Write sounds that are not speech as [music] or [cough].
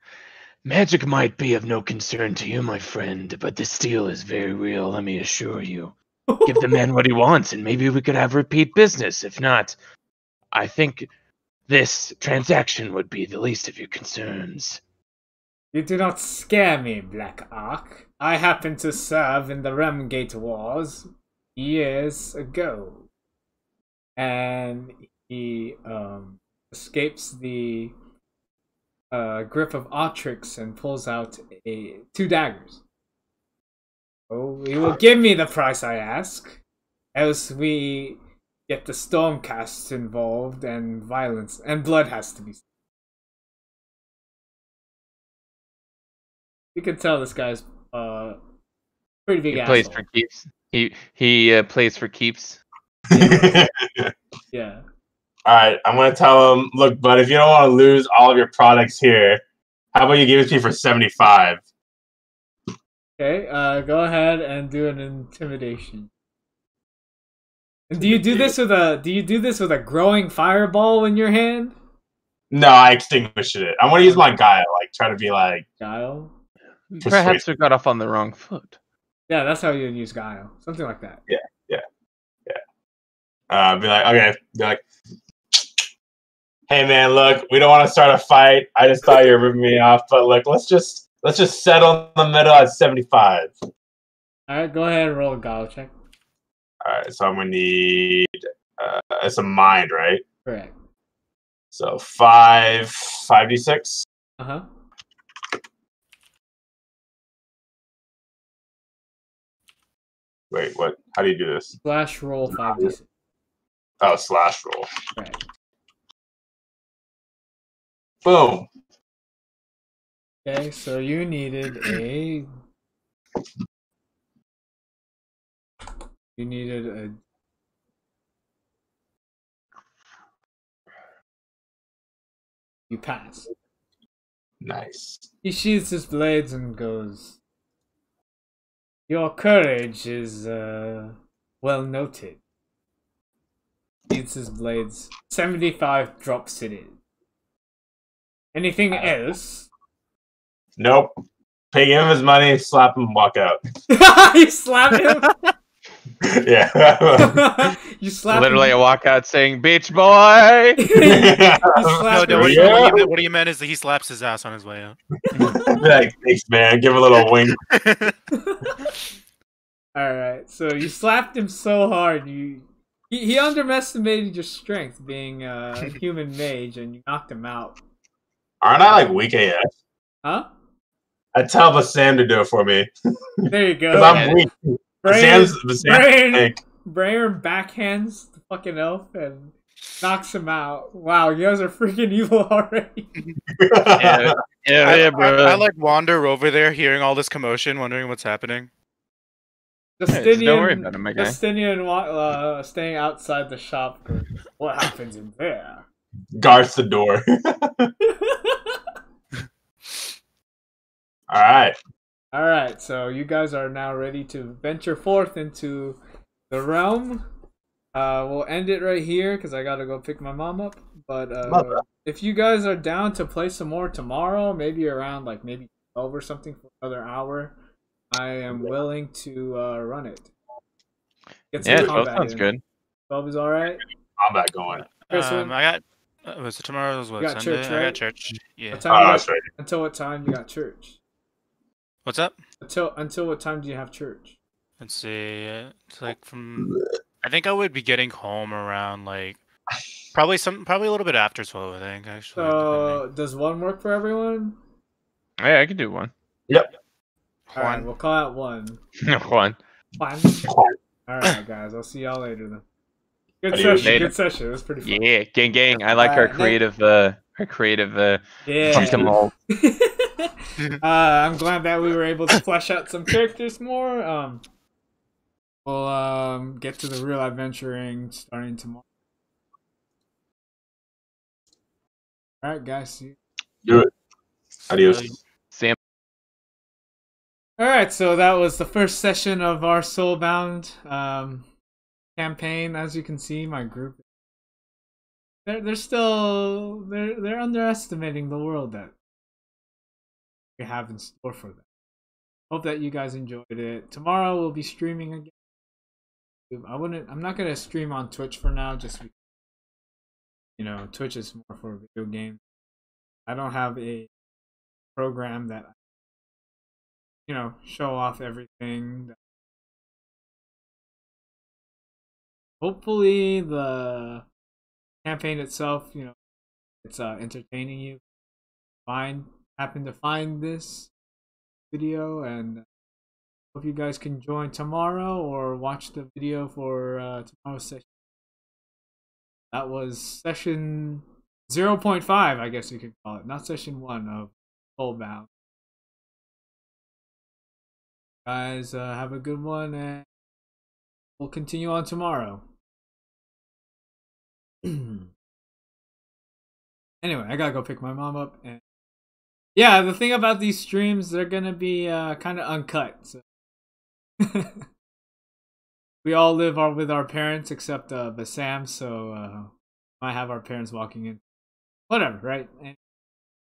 Magic might be of no concern to you, my friend, but the steel is very real, let me assure you. Give the man what he wants, and maybe we could have repeat business. If not, I think this transaction would be the least of your concerns. You do not scare me, Black Ark. I happened to serve in the Remgate Wars years ago. And he um, escapes the uh, grip of Otrix and pulls out a two daggers. Oh, he will give me the price I ask, else we get the Stormcasts involved and violence and blood has to be. You can tell this guy's uh pretty big He asshole. plays for keeps. He he uh, plays for keeps. Yeah. All right, I'm gonna tell him, look, bud, if you don't want to lose all of your products here, how about you give it to me for 75? Okay. Uh, go ahead and do an intimidation. Do you do this with a do you do this with a growing fireball in your hand? No, I extinguished it. I want to use my guile, like try to be like, Guile. Perhaps we got off on the wrong foot. Yeah, that's how you use guile. Something like that. Yeah, yeah, yeah. Uh, be like, okay, be like, hey man, look, we don't want to start a fight. I just thought you were ripping me off, but like, let's just let's just settle the middle at 75. All right, go ahead and roll a guile check. All right, so I'm gonna need uh, it's a mind, right? Correct. So five, five d six. Uh huh. Wait, what? How do you do this? Slash roll five d six. Oh, slash roll. Correct. Boom. Okay, so you needed a you needed a you pass. Nice. He sheaths his blades and goes Your courage is uh well noted. Sheaths his blades. Seventy five drops it. Anything uh, else? Nope. Pay him his money, slap him, walk out. [laughs] [laughs] you slap him? [laughs] yeah. you slap him Literally him. a walkout saying "Beach Boy." you No, slap no, him. what, Yeah. you, what, you meant, what you meant is that he slaps his ass on his way out. like, thanks, man. Give him a little wink. Alright, so you slapped him so hard, you he, he underestimated your strength being a human mage and you knocked him out. Aren't I like weak AF? Huh? I tell Bassam to do it for me. There you Because go. I'm weak. Brain, Bassam's, Bassam's brain, big. Brain backhands the fucking elf and knocks him out. Wow, you guys are freaking evil [laughs] already. yeah, yeah, I, yeah, bro. I like wander over there, hearing all this commotion, wondering what's happening. Justinian, don't worry about it, my guy. Justinian uh, staying outside the shop. What happens in there? Guards the door. [laughs] All right. All right, so you guys are now ready to venture forth into the realm. Uh, we'll end it right here because I gotta go pick my mom up. But uh, Mother. if you guys are down to play some more tomorrow, maybe around like maybe twelve or something for another hour, I am willing to uh, run it. Get some Yeah, that combat sounds in. good. Twelve is all right. Combat going. Chris, Um, I got. Uh, was it tomorrow's what? You got Sunday? church, I got church. Yeah. What Oh, time? you got, right. until what time you got church? What's up? Until until what time do you have church? Let's see. uh, It's like from. I think I would be getting home around like probably some probably a little bit after twelve. I think actually. So does one work for everyone? Yeah, I can do one. All right, One. we'll call out one. [laughs] one. One. All right, guys. I'll see y'all later then. Good Adios. session. Good session. It was pretty fun. Yeah, gang, gang. I like our Alright, next- creative, uh, our creative, uh, Yeah. custom mold. [laughs] uh, I'm glad that we were able to flesh out some characters more. Um, we'll um get to the real adventuring starting tomorrow. All right, guys. See you. Do it. Adios. Sam. All right, so that was the first session of our Soulbound um, campaign. As you can see, my group they're they're still they're they're underestimating the world that we have in store for them. Hope that you guys enjoyed it. Tomorrow we'll be streaming again. I wouldn't. I'm not gonna stream on Twitch for now, just because, you know Twitch is more for video games. I don't have a program that you know, show off everything. Hopefully, the campaign itself, you know, it's uh, entertaining you. Find happen to find this video, and hope you guys can join tomorrow or watch the video for uh, tomorrow's session. That was session 0.5, I guess you could call it, not session one of Soulbound guys uh, have a good one and we'll continue on tomorrow [clears throat] anyway i gotta go pick my mom up and yeah the thing about these streams they're gonna be uh, kind of uncut so [laughs] we all live our, with our parents except uh Bassam, so uh might have our parents walking in. Whatever right? And